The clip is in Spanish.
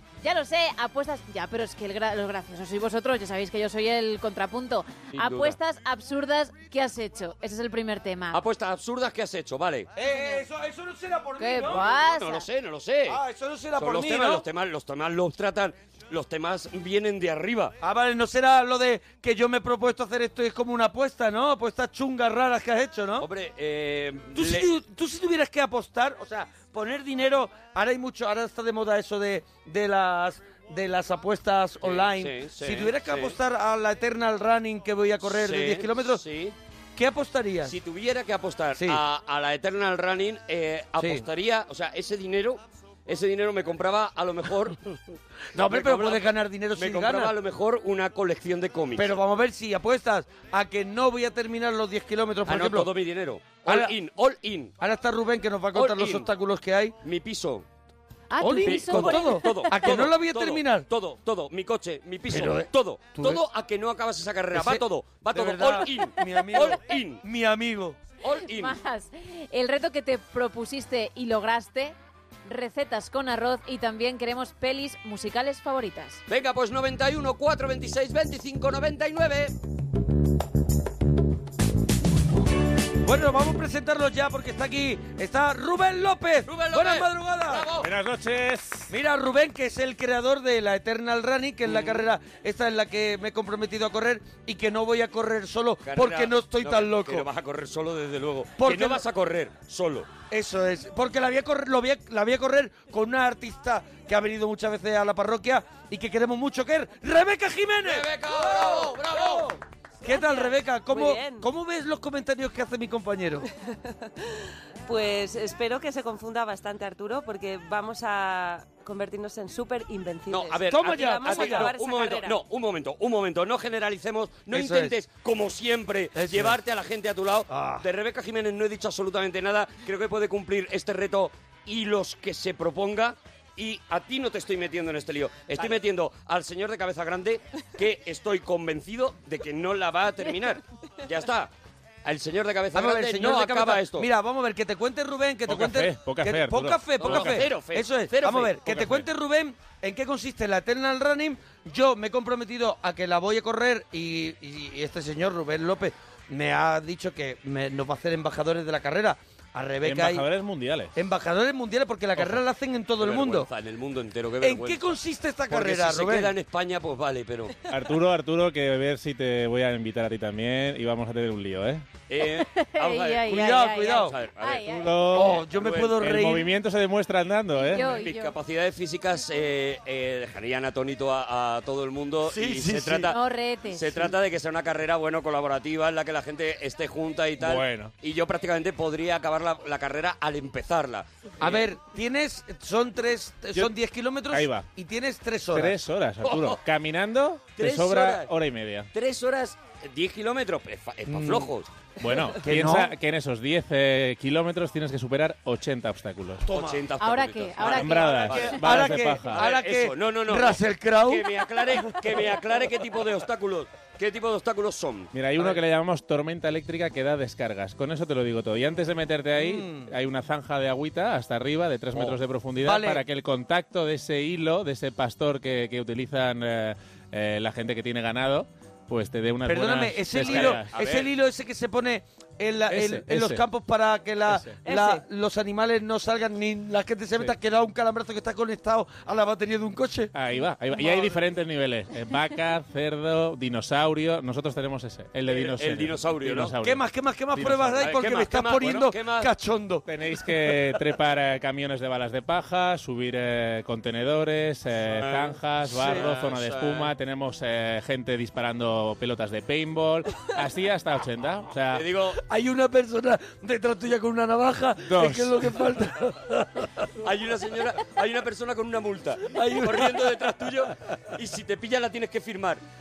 Ya lo sé, apuestas. Ya, pero es que el gra- los graciosos sois vosotros, ya sabéis que yo soy el contrapunto. Sin duda. apuestas absurdas que has hecho. Ese es el primer tema. Apuestas absurdas que has hecho, vale. Eh, eh, eso, eso no será por ¿Qué mí, ¿no? pasa? No lo sé, no lo sé. Ah, eso no será Son por los mí, temas, ¿no? los temas, los temas los tratan, los temas vienen de arriba. Ah, vale, no será lo de que yo me he propuesto hacer esto y es como una apuesta, ¿no? Apuestas chungas raras que has hecho, ¿no? Hombre, eh, Tú, le- si, tu- tú si tuvieras que apostar, o sea, poner dinero, ahora hay mucho, ahora está de moda eso de, de las de las apuestas online. sí, sí, si tuvieras que sí. apostar a la Eternal Running que voy a correr de Sí, 10 kilómetros, sí. ¿qué apostarías? Si tuviera que apostar Sí. a, a la Eternal Running, eh, apostaría, o sea, ese dinero, ese dinero me compraba a lo mejor. no, hombre, me pero compraba- puedes ganar dinero Me sin compraba a ganas. lo mejor una colección de cómics. Pero vamos a ver si apuestas a que no voy a terminar los 10 kilómetros, por Ah, no, ejemplo. todo mi dinero. All Ahora- in, all in. Ahora está Rubén que nos va a contar All los in. obstáculos que hay. Mi piso. Ah, tú Oli, piso, con por- todo. ¿A que no la voy a todo, terminar? Todo, todo. Mi coche, mi piso, Pero, eh, todo. tú Todo a que no acabas esa carrera. Ese- va todo, va de todo. verdad, all in. mi amigo. All in. Mi amigo. All in. Más, el reto que te propusiste y lograste, recetas con arroz y también queremos pelis musicales favoritas. Venga, pues 91, 4, 26, 25, 99. Bueno, vamos a presentarlos ya porque está aquí. Está Rubén López. Rubén López. Buenas madrugadas. Buenas noches. Mira, Rubén, que es el creador de la Eternal Running, que es Mm. la carrera esta en la que me he comprometido a correr y que no voy a correr solo porque no estoy tan loco. Pero vas a correr solo, desde luego. Porque Porque no no- vas a correr solo. Eso es, porque la voy, a correr, lo voy a- la voy a correr con una artista que ha venido muchas veces a la parroquia y que queremos mucho, que es Rebeca Jiménez. ¡Rebeca, bravo, bravo! ¿Qué tal, Rebeca? ¿Cómo, Muy bien. ¿Cómo ves los comentarios que hace mi compañero? Pues espero que se confunda bastante Arturo porque vamos a convertirnos en súper No, invencibles. a ver, Toma a- ya, a- vamos a- a acabar no, esa un momento, carrera. no, un momento, un momento, no generalicemos, no Eso intentes, como siempre, Eso llevarte a la gente a tu lado. Ah. De Rebeca Jiménez no he dicho absolutamente nada, creo que puede cumplir este reto y los que se proponga. Y a ti no te estoy metiendo en este lío. Estoy metiendo al señor de cabeza grande que estoy convencido de que no la va a terminar. Ya está. Al señor de cabeza grande no de cabeza- acaba esto. Mira, vamos a ver, que te cuente Rubén, que Poca te cuente. fe, poca que- fe, Arturo. poca fe, poca Poca fe. fe. Cero fe, Eso es. cero vamos a fe. ver, que Poca te fe. cuente Rubén en qué consiste la Eternal Running. Yo me he comprometido a que la voy a correr y, y- y este señor Rubén López me ha dicho que me- nos va a hacer embajadores de la carrera. A Rebeca y- Embajadores mundiales. Embajadores mundiales, porque la carrera la hacen en todo Qué el mundo. vergüenza, En el mundo entero, qué ¿En qué vergüenza. consiste esta Porque carrera, si Rubén? se queda en España, pues vale, pero... Arturo, Arturo, que a ver si te voy a invitar a ti también y vamos a tener un lío, ¿eh? eh, vamos a Ay, ver. ay, Cuidado, ay, ay, cuidado. ay. A ver, a ver. Ay, ay. Arturo, Oh, yo me Rubén, puedo pues, el reír. movimiento se demuestra andando, ¿eh? Yo, Mis yo. capacidades físicas eh, eh, dejarían atónito a, a todo el mundo Sí, y sí, se sí. trata No retes. se trata de que sea una carrera bueno colaborativa en la que la gente esté junta y tal Bueno. y yo prácticamente podría acabar la, la carrera al empezarla A Eh, ver, tienes. Son tres. Yo- son 10 kilómetros. Ahí va. Y tienes tres horas. Oh. Tres horas, Arturo. Caminando te Tres sobra horas. hora y media. tres horas eh, 10 kilómetros es para Mm. flojos Bueno, ¿Que piensa no? que en esos 10 eh, kilómetros tienes que superar 80 obstáculos. 80 ¿Ahora favoritos. qué? ¿Ahora qué? Alambradas, Ahora que- balas ahora de que- paja. A ver, ahora que eso, no, no, no. Russell Crowe- Que me aclare, que me aclare qué tipo de obstáculos, qué tipo de obstáculos son. Mira, hay A uno ver. que le llamamos tormenta eléctrica que da descargas. Con eso te lo digo todo. Y antes de meterte ahí, hay una zanja de agüita hasta arriba de 3 metros de profundidad Mm. Oh. Vale. para que el contacto de ese hilo, de ese pastor que, que utilizan eh, eh, la gente que tiene ganado, pues te dé unas Perdóname, buenas es el, hilo, descargas. Eh, A es ver. el hilo ese que se pone en, la- en- Ese, en los ese. campos para que la- Ese. la- Ese. los animales no salgan ni la gente se meta, Sí. que da un calambrazo que está conectado a la batería de un coche. Ahí va, ahí va. Y hay diferentes niveles. Eh, Vaca, cerdo, dinosaurio. Nosotros tenemos ese, el de El- el dinosaurio. dinosaurio, ¿no? ¿Qué más, qué más, qué más Dinosaurio. pruebas A hay? ver, Porque ¿qué me más, estás qué más? poniendo Bueno, ¿qué más? cachondo. Tenéis que trepar eh, camiones de balas de paja, subir eh, contenedores, eh, Sí. zanjas, barro, Sí, zona de sí. espuma. Tenemos eh, gente disparando pelotas de paintball. Así hasta 80. O sea, Te digo, Hay una persona detrás tuya con una navaja. Dos. Es que es lo que falta. hay una señora, hay una persona con una multa Hay una- corriendo detrás tuyo y si te pilla la tienes que firmar.